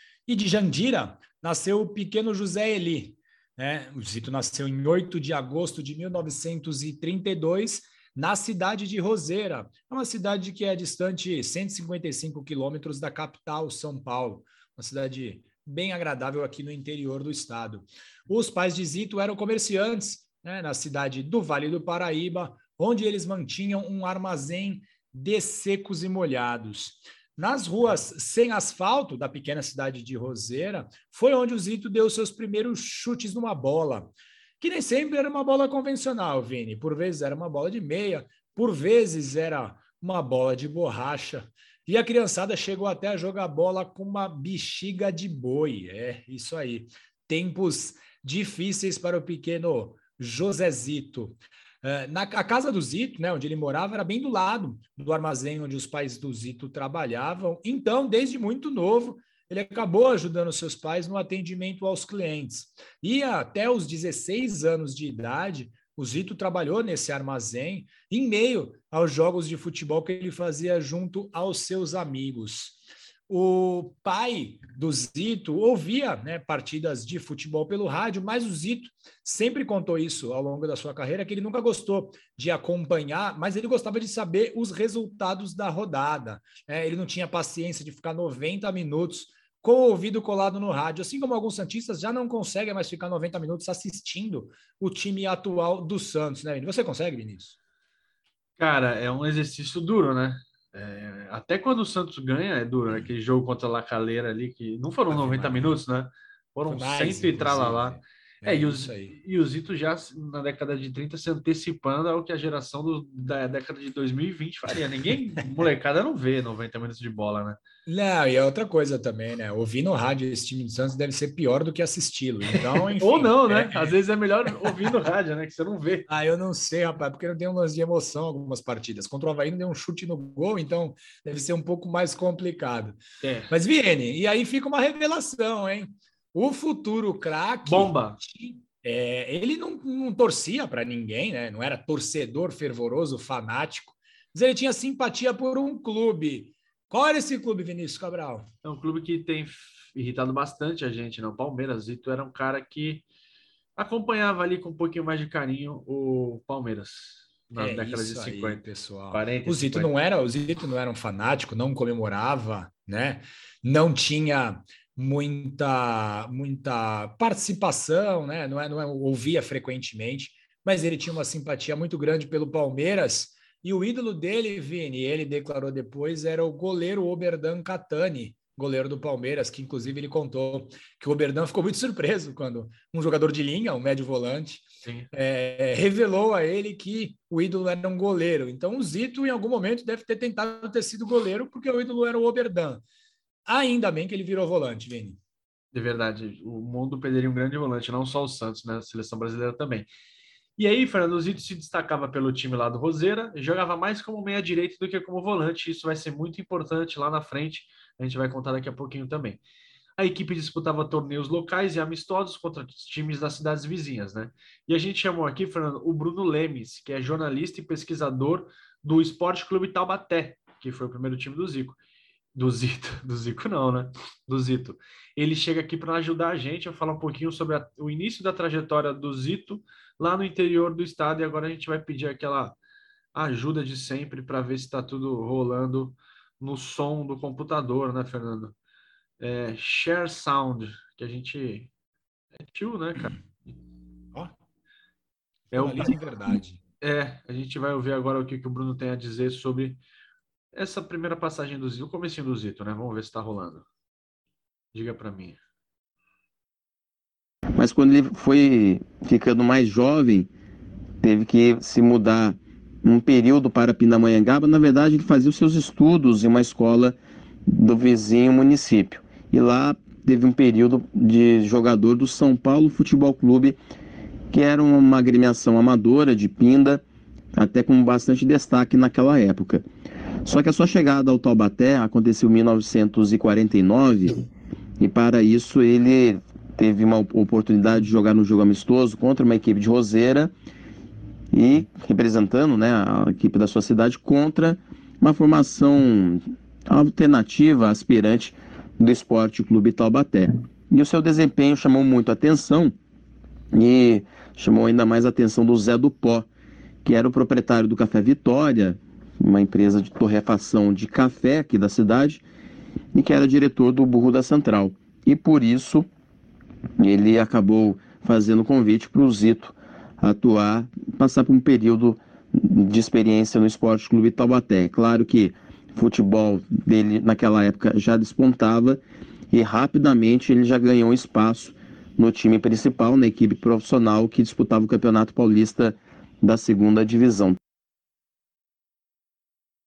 e de Jandira nasceu o pequeno José Eli. Né? O Zito nasceu em 8 de agosto de 1932 na cidade de Roseira. Uma cidade que é distante 155 quilômetros da capital, São Paulo. Uma cidade bem agradável aqui no interior do estado. Os pais de Zito eram comerciantes né, na cidade do Vale do Paraíba, onde eles mantinham um armazém de secos e molhados. Nas ruas sem asfalto da pequena cidade de Roseira, foi onde o Zito deu seus primeiros chutes numa bola, que nem sempre era uma bola convencional, Vini. Por vezes era uma bola de meia, por vezes era uma bola de borracha. E a criançada chegou até a jogar bola com uma bexiga de boi. É, isso aí. Tempos difíceis para o pequeno Josezito. É, na a casa do Zito, né, onde ele morava, era bem do lado do armazém onde os pais do Zito trabalhavam. Então, desde muito novo, ele acabou ajudando seus pais no atendimento aos clientes. E até os 16 anos de idade, o Zito trabalhou nesse armazém em meio aos jogos de futebol que ele fazia junto aos seus amigos o pai do Zito ouvia né, partidas de futebol pelo rádio, mas o Zito sempre contou isso ao longo da sua carreira, que ele nunca gostou de acompanhar, mas ele gostava de saber os resultados da rodada. É, ele não tinha paciência de ficar 90 minutos com o ouvido colado no rádio, assim como alguns Santistas já não conseguem mais ficar 90 minutos assistindo o time atual do Santos, né, Você consegue, Vinícius? Cara, é um exercício duro, né? É, até quando o Santos ganha, é duro, né? aquele jogo contra a Lacaleira ali, que não foram 90 minutos, né? Foram mais, cento e lá. É, é, e, os, e o Zito já na década de 30 se antecipando ao que a geração do, da década de 2020 faria. Ninguém, molecada, não vê 90 minutos de bola, né? Não, e é outra coisa também, né? Ouvir no rádio esse time do Santos deve ser pior do que assisti-lo. Então, enfim, Ou não, né? É... Às vezes é melhor ouvir no rádio, né? Que você não vê. Ah, eu não sei, rapaz, porque não tem um lance de emoção algumas partidas. Contra o Havaí não deu um chute no gol, então deve ser um pouco mais complicado. É. Mas, Viene, e aí fica uma revelação, hein? O futuro craque. Bomba! É, ele não, não torcia para ninguém, né? Não era torcedor fervoroso, fanático, mas ele tinha simpatia por um clube. Qual era esse clube, Vinícius Cabral? É um clube que tem irritado bastante a gente, não? Né? Palmeiras. Tu era um cara que acompanhava ali com um pouquinho mais de carinho o Palmeiras na é década de 50, aí, pessoal. 40, o Zito 50. não era, o Zito não era um fanático, não comemorava, né? Não tinha muita muita participação, né? Não é, não é ouvia frequentemente, mas ele tinha uma simpatia muito grande pelo Palmeiras. E o ídolo dele, Vini, ele declarou depois, era o goleiro Oberdan Catani, goleiro do Palmeiras, que inclusive ele contou que o Oberdan ficou muito surpreso quando um jogador de linha, um médio volante, é, revelou a ele que o ídolo era um goleiro. Então o Zito, em algum momento, deve ter tentado ter sido goleiro, porque o ídolo era o Oberdan. Ainda bem que ele virou volante, Vini. De verdade, o mundo perderia um grande volante, não só o Santos, né? A seleção brasileira também. E aí, Fernando Zito se destacava pelo time lá do Roseira, jogava mais como meia direita do que como volante. Isso vai ser muito importante lá na frente. A gente vai contar daqui a pouquinho também. A equipe disputava torneios locais e amistosos contra times das cidades vizinhas, né? E a gente chamou aqui, Fernando, o Bruno Lemes, que é jornalista e pesquisador do Esporte Clube Taubaté, que foi o primeiro time do Zico do Zito, do Zico não, né? Do Zito. Ele chega aqui para ajudar a gente a falar um pouquinho sobre a, o início da trajetória do Zito lá no interior do estado e agora a gente vai pedir aquela ajuda de sempre para ver se está tudo rolando no som do computador, né, Fernando? É, share sound, que a gente é tio, né, cara? Ó, é o verdade. É, a gente vai ouvir agora o que, que o Bruno tem a dizer sobre essa primeira passagem do Zito, o comecinho do Zito, né? Vamos ver se está rolando. Diga para mim. Mas quando ele foi ficando mais jovem, teve que se mudar um período para Pindamonhangaba. Na verdade, ele fazia os seus estudos em uma escola do vizinho município. E lá teve um período de jogador do São Paulo Futebol Clube, que era uma agremiação amadora de Pinda, até com bastante destaque naquela época. Só que a sua chegada ao Taubaté aconteceu em 1949 e para isso ele teve uma oportunidade de jogar no jogo amistoso contra uma equipe de Roseira e representando né, a equipe da sua cidade contra uma formação alternativa, aspirante do Esporte Clube Taubaté. E o seu desempenho chamou muito a atenção e chamou ainda mais a atenção do Zé do Pó, que era o proprietário do Café Vitória, uma empresa de torrefação de café aqui da cidade, e que era diretor do Burro da Central. E por isso ele acabou fazendo convite para o Zito atuar, passar por um período de experiência no Esporte Clube Taubaté. Claro que o futebol dele naquela época já despontava e rapidamente ele já ganhou espaço no time principal, na equipe profissional que disputava o Campeonato Paulista da segunda divisão.